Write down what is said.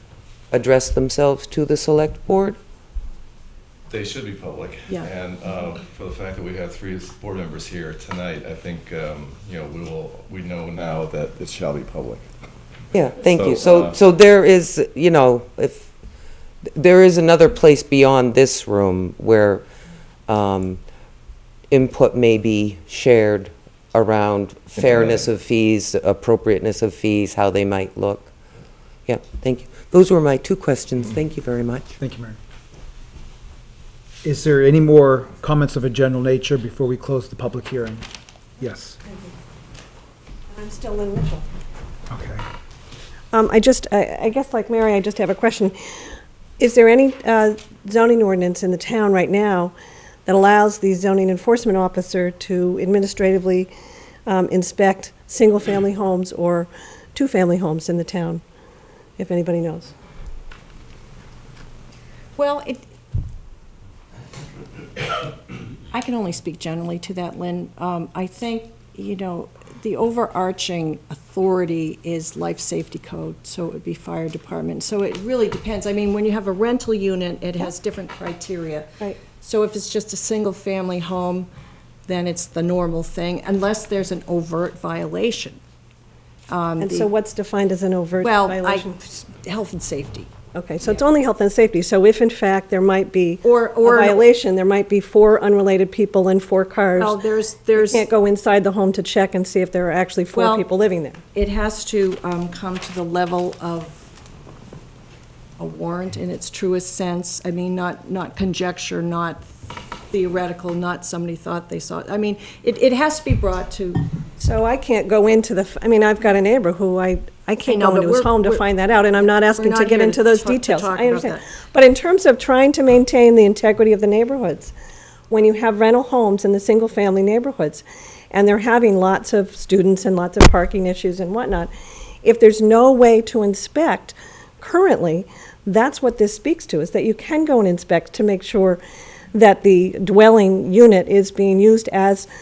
address themselves to the select board? They should be public. Yeah. And uh, for the fact that we have three board members here tonight, I think, um, you know, we will, we know now that it shall be public. Yeah, thank you. So, So, uh, so there is, you know, if, there is another place beyond this room where um, input may be shared around fairness of fees, appropriateness of fees, how they might look. Yeah, thank you. Those were my two Mm-hmm. questions. Thank you very much. Thank you, Mary. Is there any more comments of a general nature before we close the public hearing? Yes, I'm still Lynn Mitchell. okay. Um, I just, I, I guess like Mary, I just have a question. Is there any, uh, zoning ordinance in the town right now that allows the zoning enforcement officer to administratively, um, inspect single-family homes or two-family homes in the town? If anybody knows. Well, it, I can only speak generally to that, Lynn. Um, I think, you know, the overarching authority is life safety code, so it would be fire department. So it really depends. I mean, when you have a rental unit, it has different criteria. Right. So if it's just a single-family home, then it's the normal thing, unless there's an overt violation. And so what's defined as an overt Um, Well, violation? I, health and safety. Okay, so it's only health and safety, so if in fact there might be Or- a or- violation, there might be four unrelated people and four cars. Well, there's- there's- You can't go inside the home to check and see if there are actually four Well- people living there. it has to um, come to the level of a warrant in its truest sense. I mean, not, not conjecture, not theoretical, not somebody thought they saw. it. I mean, it, it has to be brought to, So I can't go into the, f- I mean, I've got a neighbor who I, I can't know, go but into his we're- home to we're- find that out, and I'm not asking not to get here to into those talk- to details. talk I about understand. that. But in terms of trying to maintain the integrity of the neighborhoods, when you have rental homes in the single-family neighborhoods, and they're having lots of students and lots of parking issues and whatnot, if there's no way to inspect currently, that's what this speaks to, is that you can go and inspect to make sure that the dwelling unit is being used as,